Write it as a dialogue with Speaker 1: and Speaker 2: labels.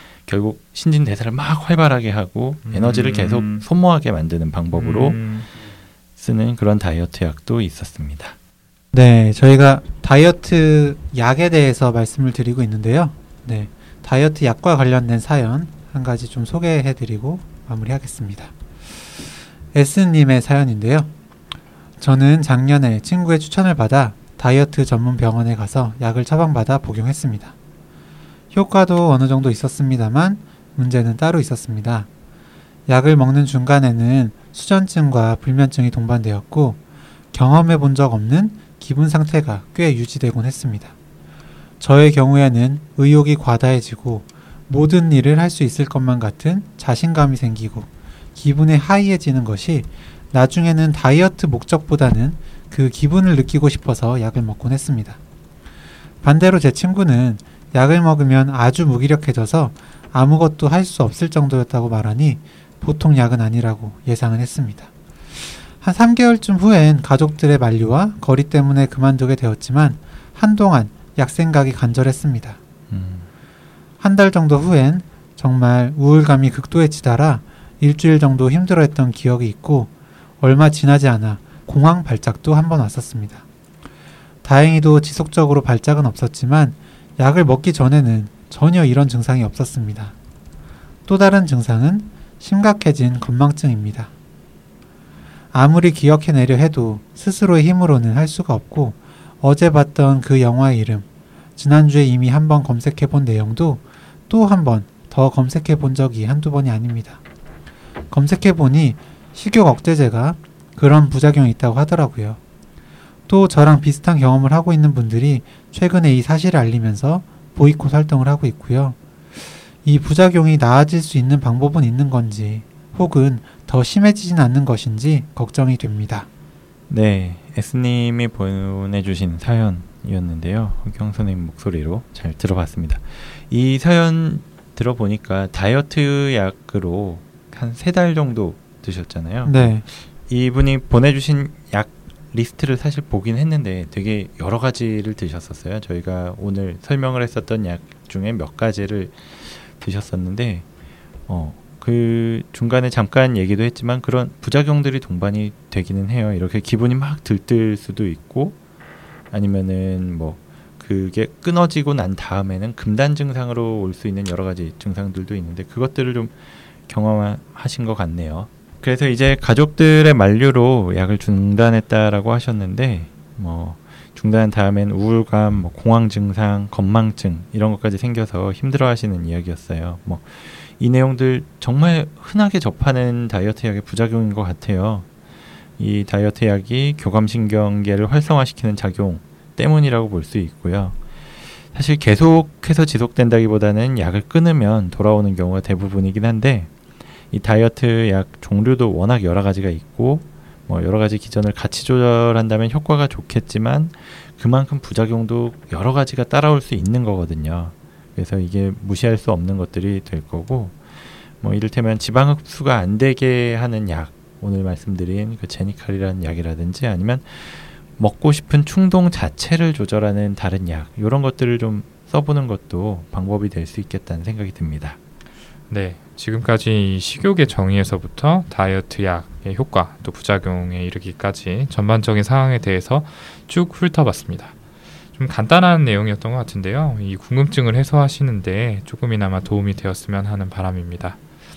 Speaker 1: 결국 신진 대사를 막 활발하게 하고 에너지를
Speaker 2: 음.
Speaker 1: 계속 소모하게 만드는 방법으로
Speaker 2: 음.
Speaker 1: 쓰는 그런 다이어트 약도 있었습니다.
Speaker 3: 네, 저희가 다이어트 약에 대해서 말씀을 드리고 있는데요. 네, 다이어트 약과 관련된 사연 한 가지 좀 소개해드리고 마무리하겠습니다. S님의 사연인데요. 저는 작년에 친구의 추천을 받아 다이어트 전문 병원에 가서 약을 처방받아 복용했습니다. 효과도 어느 정도 있었습니다만 문제는 따로 있었습니다. 약을 먹는 중간에는 수전증과 불면증이 동반되었고 경험해 본 적 없는 기분 상태가 꽤 유지되곤 했습니다. 저의 경우에는 의욕이 과다해지고 모든 일을 할 수 있을 것만 같은 자신감이 생기고 기분이 하이해지는 것이 나중에는 다이어트 목적보다는 그 기분을 느끼고 싶어서 약을 먹곤 했습니다. 반대로 제 친구는 약을 먹으면 아주 무기력해져서 아무것도 할 수 없을 정도였다고 말하니 보통 약은 아니라고 예상은 했습니다. 한 3개월쯤 후엔 가족들의 만류와 거리 때문에 그만두게 되었지만 한동안 약 생각이 간절했습니다.
Speaker 1: 음,
Speaker 3: 한달 정도 후엔 정말 우울감이 극도에 치달아 일주일 정도 힘들어했던 기억이 있고 얼마 지나지 않아 공황 발작도 한 번 왔었습니다. 다행히도 지속적으로 발작은 없었지만 약을 먹기 전에는 전혀 이런 증상이 없었습니다. 또 다른 증상은 심각해진 건망증입니다. 아무리 기억해내려 해도 스스로의 힘으로는 할 수가 없고 어제 봤던 그 영화의 이름, 지난주에 이미 한번 검색해 본 내용도 또 한 번 더 검색해 본 적이 한두 번이 아닙니다. 검색해 보니 식욕 억제제가 그런 부작용이 있다고 하더라고요. 또 저랑 비슷한 경험을 하고 있는 분들이 최근에 이 사실을 알리면서 보이콧 활동을 하고 있고요. 이 부작용이 나아질 수 있는 방법은 있는 건지 혹은 더 심해지진 않는 것인지 걱정이 됩니다.
Speaker 1: 네, S님이 보내주신 사연이었는데요. 흑경 선생님 목소리로 잘 들어봤습니다. 이 사연 들어보니까 다이어트 약으로 한 세 달 정도 드셨잖아요.
Speaker 3: 네.
Speaker 1: 이분이 보내주신 약 리스트를 사실 보긴 했는데 되게 여러 가지를 드셨었어요. 저희가 오늘 설명을 했었던 약 중에 몇 가지를 드셨었는데, 어, 그 중간에 잠깐 얘기도 했지만 그런 부작용들이 동반이 되기는 해요. 이렇게 기분이 막 들뜰 수도 있고, 아니면은 뭐 그게 끊어지고 난 다음에는 금단 증상으로 올 수 있는 여러 가지 증상들도 있는데 그것들을 좀 경험하신 것 같네요. 그래서 이제 가족들의 만류로 약을 중단했다라고 하셨는데 뭐 중단한 다음엔 우울감, 뭐 공황 증상, 건망증 이런 것까지 생겨서 힘들어하시는 이야기였어요. 뭐 이 내용들 정말 흔하게 접하는 다이어트 약의 부작용인 것 같아요. 이 다이어트 약이 교감신경계를 활성화시키는 작용 때문이라고 볼 수 있고요. 사실 계속해서 지속된다기보다는 약을 끊으면 돌아오는 경우가 대부분이긴 한데 이 다이어트 약 종류도 워낙 여러 가지가 있고 뭐 여러 가지 기전을 같이 조절한다면 효과가 좋겠지만 그만큼 부작용도 여러 가지가 따라올 수 있는 거거든요. 그래서 이게 무시할 수 없는 것들이 될 거고 뭐 이를테면 지방 흡수가 안 되게 하는 약 오늘 말씀드린 그 제니칼이라는 약이라든지 아니면 먹고 싶은 충동 자체를 조절하는 다른 약 이런 것들을 좀 써보는 것도 방법이 될 수 있겠다는 생각이 듭니다.
Speaker 2: 네, 지금까지 이 식욕의 정의에서부터 다이어트 약의 효과 또 부작용에 이르기까지 전반적인 상황에 대해서 쭉 훑어봤습니다. 좀 간단한 내용이었던 것 같은데요. 이 궁금증을 해소하시는데 조금이나마 도움이 되었으면 하는 바람입니다.